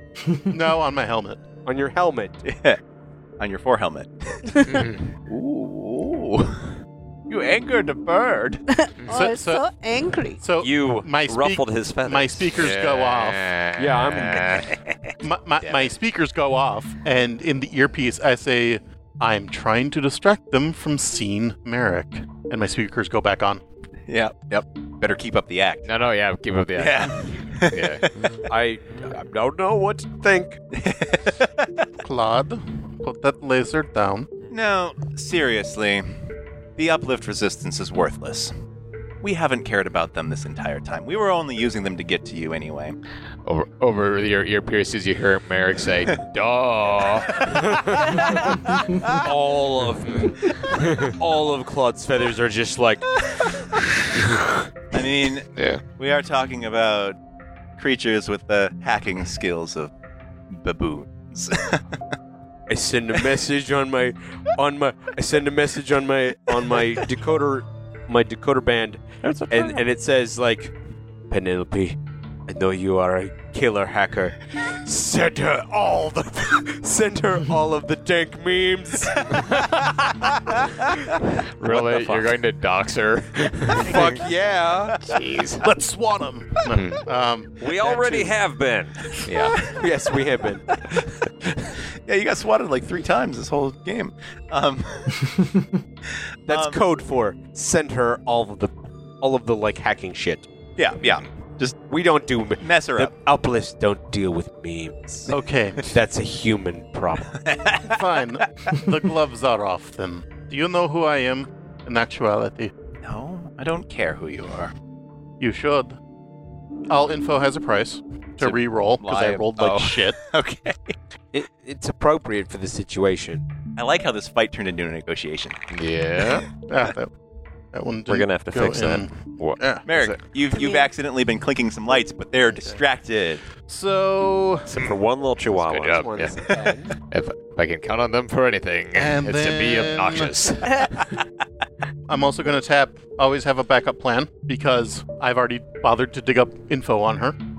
no, on my helmet. on your helmet. On your fore helmet. Mm. Ooh. You angered a bird. oh, So- it's so- so angry. So You my speak- ruffled his feathers. my speakers go off. Yeah, I'm- My, my, my speakers go off, and in the earpiece, I say, "I'm trying to distract them from seeing Merrick," and my speakers go back on. yeah, yep. Better keep up the act. No, no, yeah, keep up the act. Yeah. I, I don't know what to think. Claude, put that laser down. no, seriously. The uplift resistance is worthless. We haven't cared about them this entire time. We were only using them to get to you anyway. Over, over your ear pierces, you hear Merrick say, "Duh." all of all of Claude's feathers are just like I mean, Yeah. we are talking about creatures with the hacking skills of baboons. I send a message on my on my I send a message on my on my decoder my decoder band and and it says like Penelope I know you are a killer hacker send her all the send her all of the dank memes Really? You're going to dox her? fuck yeah Jeez. Let's swat him. um, We already have been. Yeah. yes we have been yeah, you got swatted like three times this whole game. Um, that's Um, code for send her all of the all of the like hacking shit yeah, yeah. we don't do Mess her the up. Oh. uplifts don't deal with memes okay, that's a human problem fine. the gloves are off then. Do you know who I am? In actuality, No, I don't care who you are. you should. All info has a price to a re-roll because lie. I rolled like Oh. shit. Okay. It, it's appropriate for the situation. I like how this fight turned into a negotiation. Yeah. Ah, that, that one. We're didn't gonna have to go fix that. in. What? Yeah. Merrick, you've you've accidentally been clinking some lights, but they're distracted. So Except for one little chihuahua. Good job. Yeah. If, if I can count on them for anything, And it's to be then- obnoxious. I'm also going to tap always have a backup plan because I've already bothered to dig up info on her.